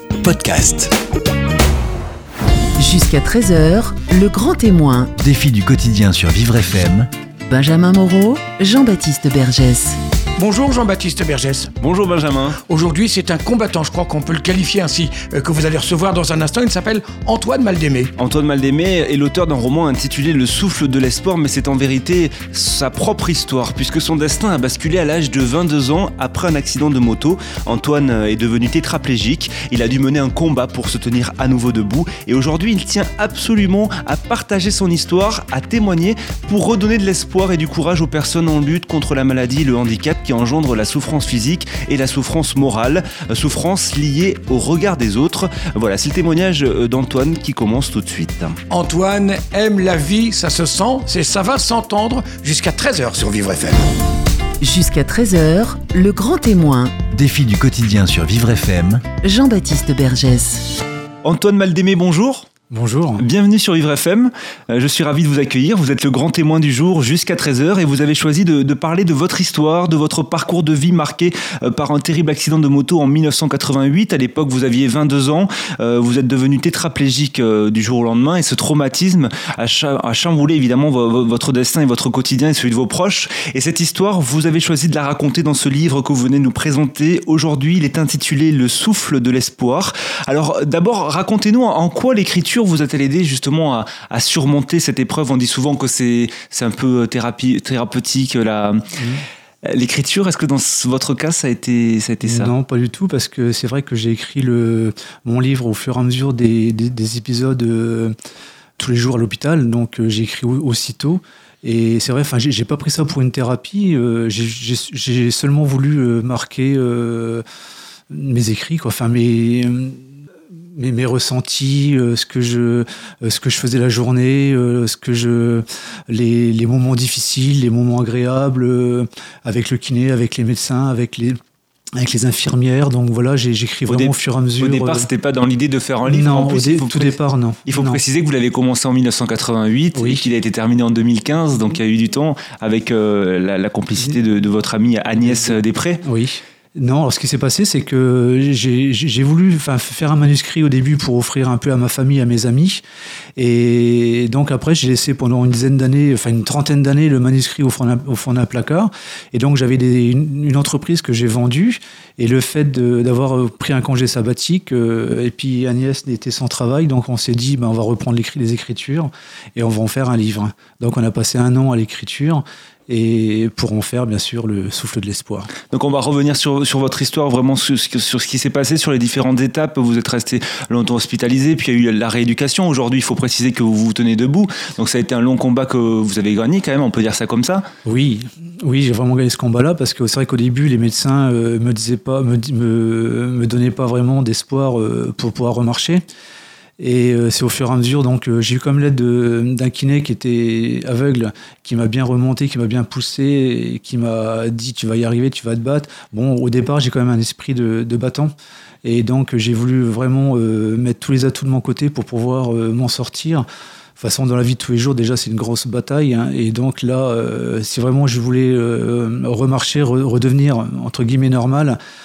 podcast. jusqu'à 13h, le grand témoin. Défi du quotidien sur Vivre FM. Benjamin Moreau, Jean-Baptiste Bergès. Bonjour Jean-Baptiste Bergès. Bonjour Benjamin. Aujourd'hui, c'est un combattant, je crois qu'on peut le qualifier ainsi, euh, que vous allez recevoir dans un instant. Il s'appelle Antoine Maldémé. Antoine Maldémé est l'auteur d'un roman intitulé Le souffle de l'espoir, mais c'est en vérité sa propre histoire, puisque son destin a basculé à l'âge de 22 ans après un accident de moto. Antoine est devenu tétraplégique, il a dû mener un combat pour se tenir à nouveau debout, et aujourd'hui il tient absolument à partager son histoire, à témoigner pour redonner de l'espoir et du courage aux personnes en lutte contre la maladie et le handicap qui engendre la souffrance physique et la souffrance morale, euh, souffrance liée au regard des autres. Voilà, c'est le témoignage euh, d'Antoine qui commence tout de suite. Antoine aime la vie, ça se sent, c'est ça va s'entendre jusqu'à 13h sur Vivre FM. Jusqu'à 13h, le grand témoin. Défi du quotidien sur Vivre FM. Jean-Baptiste Bergès. Antoine Maldémé, bonjour. Bonjour. Bienvenue sur Vivre FM. Euh, Je suis ravi de vous accueillir. Vous êtes le grand témoin du jour jusqu'à 13h et vous avez choisi de, parler de votre histoire, de votre parcours de vie marqué euh, par un terrible accident de moto en 1988. À l'époque, vous aviez 22 ans. Euh, Vous êtes devenu tétraplégique du jour au lendemain et ce traumatisme a, a chamboulé évidemment vo- vo- votre destin et votre quotidien et celui de vos proches. Et cette histoire, vous avez choisi de la raconter dans ce livre que vous venez de nous présenter. Aujourd'hui, il est intitulé Le souffle de l'espoir. Alors d'abord, racontez-nous en quoi l'écriture vous a-t-elle aidé justement à, à surmonter cette épreuve On dit souvent que c'est un peu thérapie, thérapeutique. La, L'écriture, est-ce que dans votre cas, ça a été ça, a été ça? Non, pas du tout, parce que c'est vrai que j'ai écrit le, mon livre au fur et à mesure des, des, des épisodes euh, tous les jours à l'hôpital, donc euh, j'ai écrit au- aussitôt. Et c'est vrai, enfin, j'ai pas pris ça pour une thérapie. euh, j'ai- seulement voulu euh, marquer euh, mes écrits, quoi. Enfin, mes mes, mes ressentis, euh, ce que je euh, ce que je faisais la journée, euh, ce que je les, les moments difficiles, les moments agréables avec le kiné, avec les médecins, avec les avec les infirmières. Donc voilà, j'écris vraiment au fur et à mesure. Au départ, c'était pas dans l'idée de faire un livre. non, en plus, au dé- tout départ, non. Il faut Non. préciser que vous l'avez commencé en 1988 Oui. et qu'il a été terminé en 2015, donc il y a eu du temps avec la, la complicité de, de votre amie Agnès Després. Oui. Non, alors ce qui s'est passé, c'est que j'ai voulu faire un manuscrit au début pour offrir un peu à ma famille, à mes amis. Et donc après, j'ai laissé pendant une dizaine d'années, enfin une trentaine d'années, le manuscrit au fond d'un- placard. Et donc j'avais une, entreprise que j'ai vendue. Et le fait d'avoir pris un congé sabbatique, euh, et puis Agnès était sans travail, donc on s'est dit, ben, on va reprendre les écritures et on va en faire un livre. Donc on a passé un an à l'écriture. Et pour en faire, bien sûr, le souffle de l'espoir. Donc on va revenir sur, sur votre histoire, vraiment sur, ce que- sur ce qui s'est passé, sur les différentes étapes. Vous êtes resté longtemps hospitalisé, puis il y a eu la rééducation. Aujourd'hui, il faut préciser que vous vous tenez debout. Donc ça a été un long combat que vous avez gagné quand même, on peut dire ça comme ça. Oui, oui, j'ai vraiment gagné ce combat-là parce que c'est vrai qu'au début, les médecins euh, me disaient pas, me, me, me donnaient pas vraiment d'espoir euh, pour pouvoir remarcher. Et euh, c'est au fur et à mesure, donc euh, j'ai eu comme l'aide de- d'un kiné qui était aveugle, qui m'a bien remonté, qui m'a bien poussé, qui m'a dit tu vas y arriver, tu vas te battre. Bon, au départ, j'ai quand même un esprit de, de battant. Et donc j'ai voulu vraiment euh, mettre tous les atouts de mon côté pour pouvoir euh, m'en sortir. De toute façon, dans la vie de tous les jours, déjà, c'est une grosse bataille. hein. et donc là, euh, si vraiment je voulais euh, remarcher, re- redevenir, entre guillemets, normal,